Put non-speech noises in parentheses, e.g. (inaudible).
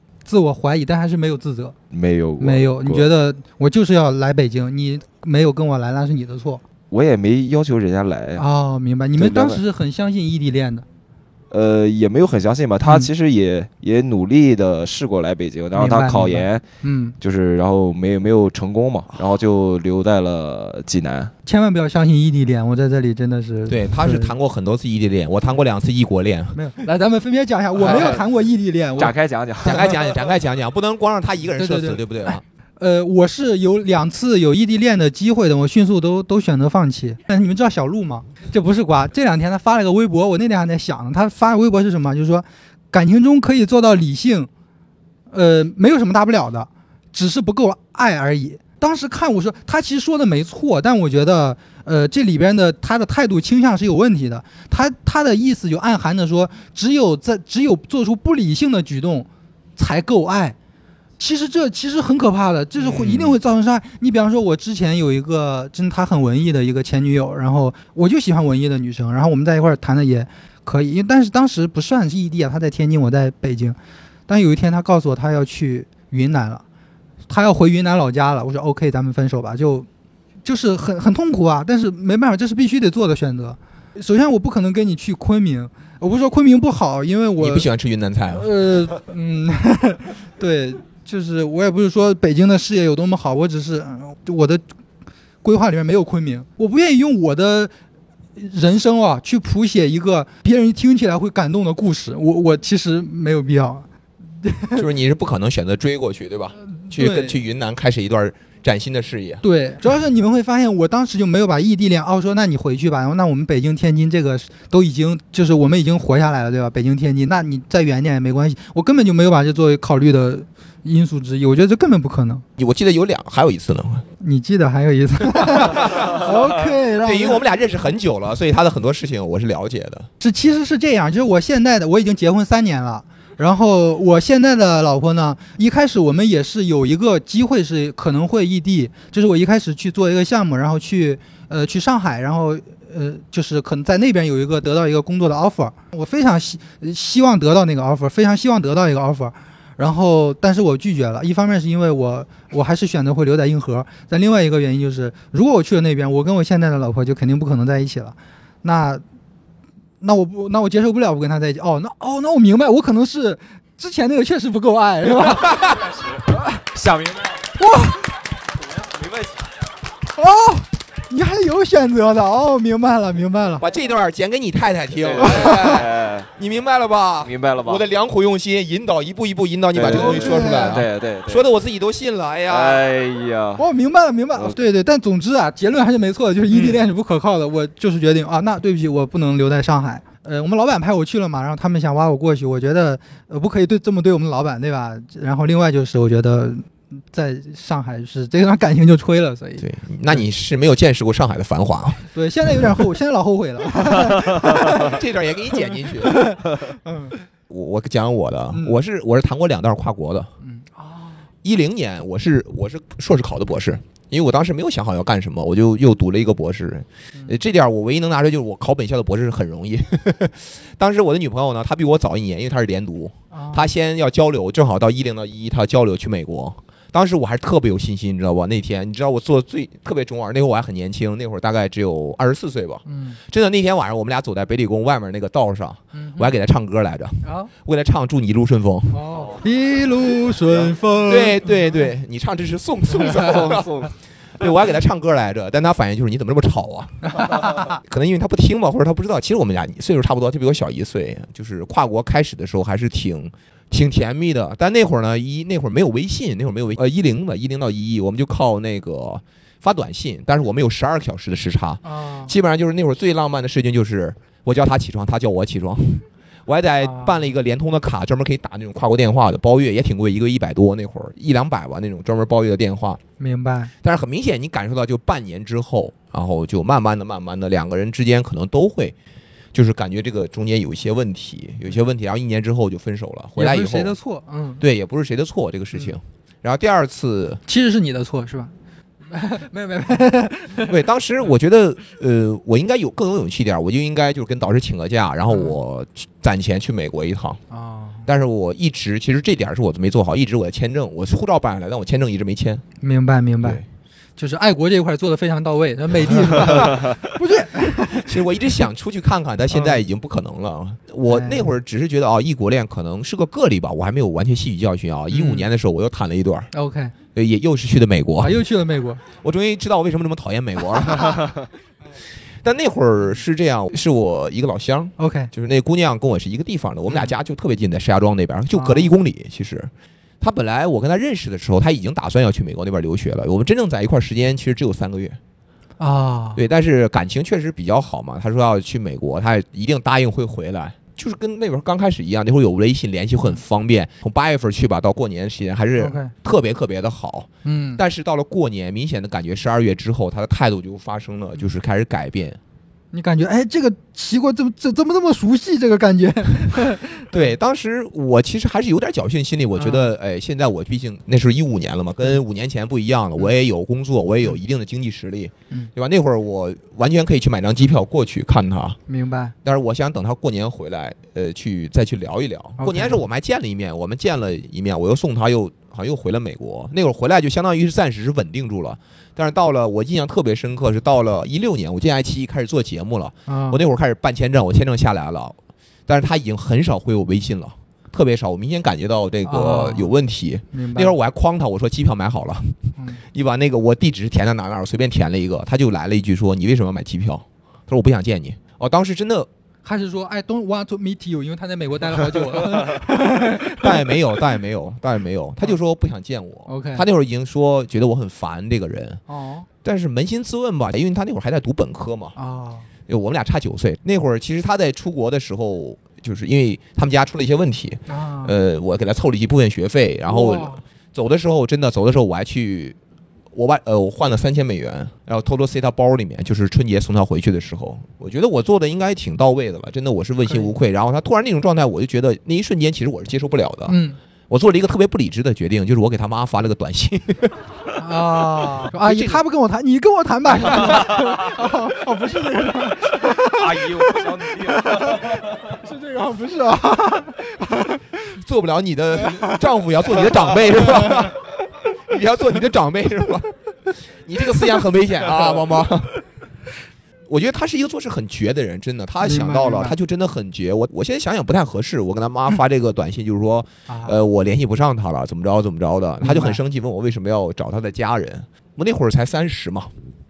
自我怀疑，但还是没有自责，没有没有。你觉得我就是要来北京，你没有跟我来，那是你的错。我也没要求人家来呀，哦，明白。你们当时是很相信异地恋的，呃，也没有很相信吧。他嗯其实也也努力的试过来北京，然后他考研嗯，就是然后没有没有成功嘛，然后就留在了济南。千万不要相信异地恋。我在这里真的是对，他是谈过很多次异地恋，我谈过两次异国恋。没有。来，咱们分别讲一下，我没有 (laughs) 谈过异地恋，我展开讲讲，展开讲讲，展开讲讲，不能光让他一个人社死，对对对对不对啊？呃，我是有两次有异地恋的机会的，我迅速都都选择放弃。但你们知道小鹿吗？这不是瓜。这两天他发了个微博，我那天还在想。他发微博是什么？就是说，感情中可以做到理性，呃，没有什么大不了的，只是不够爱而已。当时看我说他其实说的没错，但我觉得，呃，这里边的他的态度倾向是有问题的。他他的意思就暗含着说，只有在只有做出不理性的举动，才够爱。其实这其实很可怕的，这是会嗯一定会造成伤害。你比方说，我之前有一个真她很文艺的一个前女友，然后我就喜欢文艺的女生，然后我们在一块儿谈的也可以，因为但是当时不算是异地啊，她在天津，我在北京。但有一天她告诉我她要去云南了，她要回云南老家了。我说 OK，咱们分手吧，就就是很很痛苦啊，但是没办法，这是必须得做的选择。首先，我不可能跟你去昆明，我不是说昆明不好，因为我你不喜欢吃云南菜啊？呃，嗯，(laughs) 对，就是我也不是说北京的事业有多么好，我只是、嗯我的规划里面没有昆明，我不愿意用我的人生啊去谱写一个别人听起来会感动的故事，我我其实没有必要。(laughs) 就是你是不可能选择追过去，对吧？去跟去云南开始一段崭新的事业。对，主要是你们会发现，我当时就没有把异地恋，哦，说那你回去吧，然后那我们北京、天津这个都已经就是我们已经活下来了，对吧？北京、天津，那你再远点也没关系，我根本就没有把这作为考虑的因素之一，我觉得这根本不可能。我记得有两，还有一次呢。你记得还有一次，(laughs) OK，对，因为我们俩认识很久了，所以他的很多事情我是了解的。是其实是这样，就是我现在的我已经结婚三年了，然后我现在的老婆呢，一开始我们也是有一个机会是可能会异地，就是我一开始去做一个项目，然后去呃去上海，然后呃就是可能在那边有一个得到一个工作的 offer，我非常希希望得到那个 offer，非常希望得到一个 offer。然后，但是我拒绝了。一方面是因为我我还是选择会留在硬核，但另外一个原因就是，如果我去了那边，我跟我现在的老婆就肯定不可能在一起了。那那我不，那我接受不了不跟她在一起。哦，那哦，那我明白，我可能是之前那个确实不够爱，是吧？想明白了，哇，没问题。哦，你还有选择的哦，明白了，明白了。把这段剪给你太太听，哎你明白了吧？明白了吧？我的良苦用心，引导一步一步引导你把这个东西说出来啊。对对对，说的我自己都信了。哎呀，哎呀，哦，明白了，明白了。嗯对对，但总之啊，结论还是没错的，就是异地恋是不可靠的。我就是决定啊，那对不起，我不能留在上海。呃，我们老板派我去了嘛，然后他们想挖我过去，我觉得呃不可以对这么对我们老板，对吧？然后另外就是我觉得在上海是这段感情就吹了，所以对，那你是没有见识过上海的繁华啊，(laughs) 对现在有点后悔，(laughs) 现在老后悔了。(laughs) 这段也给你剪进去。嗯我我讲我的嗯，我是我是谈过两段跨国的。嗯啊一零年我是我是硕士考的博士，因为我当时没有想好要干什么，我就又读了一个博士。呃，这点我唯一能拿出来就是我考本校的博士是很容易。当时我的女朋友呢，她比我早一年，因为她是连读，啊她先要交流，正好到一零到一，她要交流去美国。当时我还是特别有信心，你知道吧？那天你知道我做最特别中二，那会儿我还很年轻，那会儿大概只有二十四岁吧。嗯真的，那天晚上我们俩走在北理工外面那个道上，嗯我还给他唱歌来着，啊我给他唱《祝你一路顺风》。哦，一路顺风。对对对，你唱这是送送送送，(laughs) 对我还给他唱歌来着，但他反应就是你怎么这么吵啊？(laughs) 可能因为他不听吧，或者他不知道。其实我们俩岁数差不多，他比我小一岁。就是跨国开始的时候还是挺挺甜蜜的，但那会儿呢，一那会儿没有微信，那会儿没有微呃一零吧，一零到一一，我们就靠那个发短信，但是我们有十二个小时的时差，啊，基本上就是那会儿最浪漫的事情就是我叫他起床，他叫我起床。(laughs) 我还在啊办了一个联通的卡，专门可以打那种跨国电话的包月，也挺贵，一个月一百多，那会儿一两百吧那种专门包月的电话。明白。但是很明显，你感受到就半年之后，然后就慢慢的、慢慢的，两个人之间可能都会，就是感觉这个中间有一些问题，有一些问题，然后一年之后就分手了。回来以后谁的后，错，嗯，对，也不是谁的错这个事情。然后第二次，其实是你的错，是吧？没有没有没有，(laughs) 对，当时我觉得，呃，我应该有更有勇气点儿，我就应该就是跟导师请个假，然后我去攒钱去美国一趟。啊，但是我一直其实这点儿是我没做好，一直我的签证，我护照办下来，但我签证一直没签。明白明白对，，就是爱国这一块做的非常到位。那美的是吧？(laughs) 不是，(laughs) 其实我一直想出去看看，但现在已经不可能了。我哎那会儿只是觉得啊，异国恋可能是个个例吧，我还没有完全吸取教训啊。一五嗯年的时候，我又谈了一段，OK，对也又是去的美国啊，，又去了美国。我终于知道我为什么这么讨厌美国了。(laughs) 但那会儿是这样，是我一个老乡，OK，就是那姑娘跟我是一个地方的，我们俩嗯家就特别近，在石家庄那边，就隔了一公里。其实，她本来我跟他认识的时候，他已经打算要去美国那边留学了。我们真正在一块儿时间其实只有三个月，啊，对，但是感情确实比较好嘛。他说要去美国，他也一定答应会回来。就是跟那会儿刚开始一样，那会儿有微信联系会很方便。从八月份去吧，到过年时间还是特别特别的好。嗯，但是到了过年，明显的感觉十二月之后，他的态度就发生了，就是开始改变。你感觉哎，这个奇怪怎么怎怎么那么熟悉？这个感觉？(laughs) 对，当时我其实还是有点侥幸心理，我觉得，哎，现在我毕竟那时候一五年了嘛，跟五年前不一样了，我也有工作，我也有一定的经济实力，嗯。对吧？那会儿我完全可以去买张机票过去看他，明白。但是我想等他过年回来，呃，去再去聊一聊。过年的时候我们还见了一面，我们见了一面，我又送他又好像又回了美国。那会儿回来就相当于是暂时是稳定住了，但是到了我印象特别深刻是到了一六年，我进爱奇艺开始做节目了。啊。我那会儿开始办签证，我签证下来了，但是他已经很少回我微信了，特别少。我明显感觉到这个哦有问题。那会儿我还诓他，我说机票买好了，嗯你把那个我地址填在哪哪儿，我随便填了一个，他就来了一句说你为什么要买机票？他说我不想见你。哦，当时真的还是说 I，don't want to meet you，因为他在美国待了好久了。(laughs) 倒也没有，倒也没有，倒也没有，他就说不想见我。OK 他那会儿已经说觉得我很烦这个人，哦但是扪心自问吧，因为他那会儿还在读本科嘛，啊因为我们俩差九岁。那会儿其实他在出国的时候，就是因为他们家出了一些问题，啊！呃，我给他凑了一部分学费，然后走的时候，真的走的时候我还去，我把呃我换了三千美元，然后偷偷塞他包里面，就是春节送他回去的时候，我觉得我做的应该挺到位的吧，真的我是问心无愧。然后他突然那种状态，我就觉得那一瞬间其实我是接受不了的，嗯我做了一个特别不理智的决定，就是我给他妈发了个短信，啊，阿姨，这个他不跟我谈，你跟我谈吧。哦 (laughs) 哦，不是这个，阿姨，我不想努力了。是这个，哦不是啊。(laughs) 做不了你的丈夫，也要做你的长辈是吧？(laughs) 也要做你的长辈 (laughs) 是吧？你这个思想很危险啊，(laughs) 猫猫。我觉得他是一个做事很绝的人，真的，他想到了，他就真的很绝。我我现在想想不太合适，我跟他妈发这个短信，就是说，啊呃，我联系不上他了，怎么着怎么着的，他就很生气，问我为什么要找他的家人。我那会儿才三十嘛，啊